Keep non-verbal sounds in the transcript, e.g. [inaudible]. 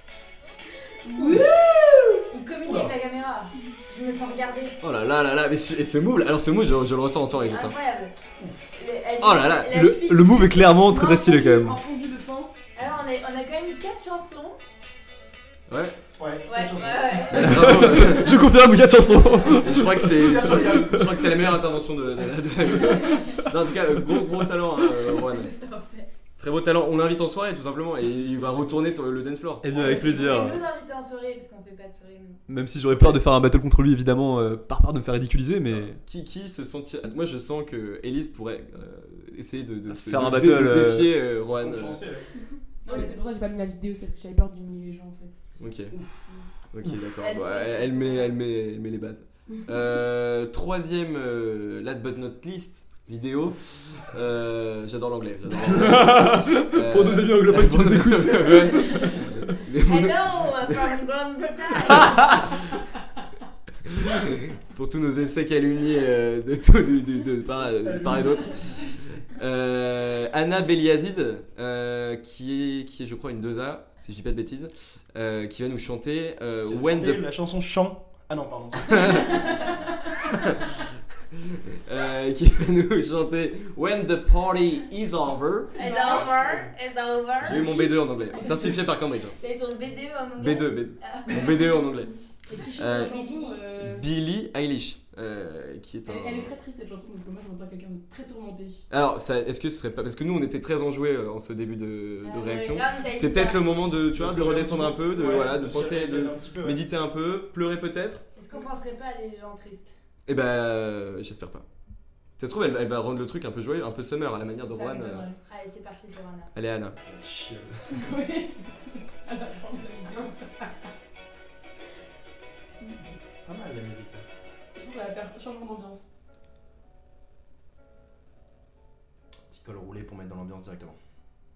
Il communique avec la caméra. Je me sens regardée. Oh là là là là. Mais ce- et ce move, alors ce move, je, je le ressens en soirée. putain. Incroyable. Le- elle- Oh là là. la Le, cheville- le move est clairement très très stylé quand même. En fondu de fond. Alors on a, on a quand même eu 4 chansons. Ouais. Ouais, ouais, ouais. [laughs] je confirme, 4 chansons. Je crois que c'est, je crois, je crois que c'est la meilleure intervention de, de, de- Non, en tout cas, euh, gros gros talent, hein, euh, Juan. [laughs] Très beau talent. On l'invite en soirée, tout simplement, et il va retourner t- le dance floor. Eh bien, avec plaisir. Nous inviter en soirée parce qu'on fait pas de soirée nous. Même si j'aurais peur de faire un battle contre lui, évidemment, euh, par peur de me faire ridiculiser, mais. Euh, Qui, qui se sentit Moi, je sens que Elise pourrait euh, essayer de, de se- Faire de- un de- battle, de défier euh, euh, Juan. concurrencer, Non, mais c'est pour ça que j'ai pas mis ma vidéo, c'est parce que j'avais peur d'humilier les gens en fait. Ok. Ok, Ouf. d'accord. Elle Bon, fait elle, ça. elle met, elle, met, elle met les [laughs] bases. Euh, troisième, euh, last but not least, vidéo. Euh, j'adore l'anglais. j'adore l'anglais. [laughs] Euh, Pour nos amis anglophones [laughs] qui nous écoutent. Ouais. [laughs] Mais mon- Hello uh, from Grand Bretagne. [coughs] Pour tous nos essais calumniés euh, de, tout- du- du- de part, de part et d'autre. Euh, Anna Beliazid, euh, qui, est, qui est, je crois, une 2A, si je dis pas de bêtises, euh, qui va nous chanter euh, When the Chanter La chanson Chant. Ah non, pardon. Euh, qui va nous chanter When the party is over. It's over, it's over. J'ai eu mon E B2 en anglais, certifié par Cambridge. T'as eu ton BD en anglais B2, B2. Ah. Mon B2 en anglais. Et qui chante Euh, cette chanson euh, Billie Eilish, euh, qui est un. elle, elle est très triste cette chanson, donc moi je m'entends quelqu'un de très tourmenté. Alors, ça- est-ce que ce serait pas parce que nous on était très enjoués euh, en ce début de, de Ah, réaction. ouais, grave, t'as dit C'est ça. peut-être le moment de, tu vois, de redescendre un peu, de Ouais, voilà, de de se penser, de calmer un petit peu, ouais. méditer un peu, pleurer peut-être. Est-ce qu'on penserait pas à des gens tristes Eh ben, euh, j'espère pas. Ça se trouve, elle, elle va rendre le truc un peu joyeux, un peu summer à la manière de Ça Juan. m'étonnerait. euh. Allez, c'est parti pour Anna. Allez, Anna. Ouais. À la fin de la vidéo. Pas mal la musique. Je pense que ça va faire changement d'ambiance. Petit col roulé pour mettre dans l'ambiance directement.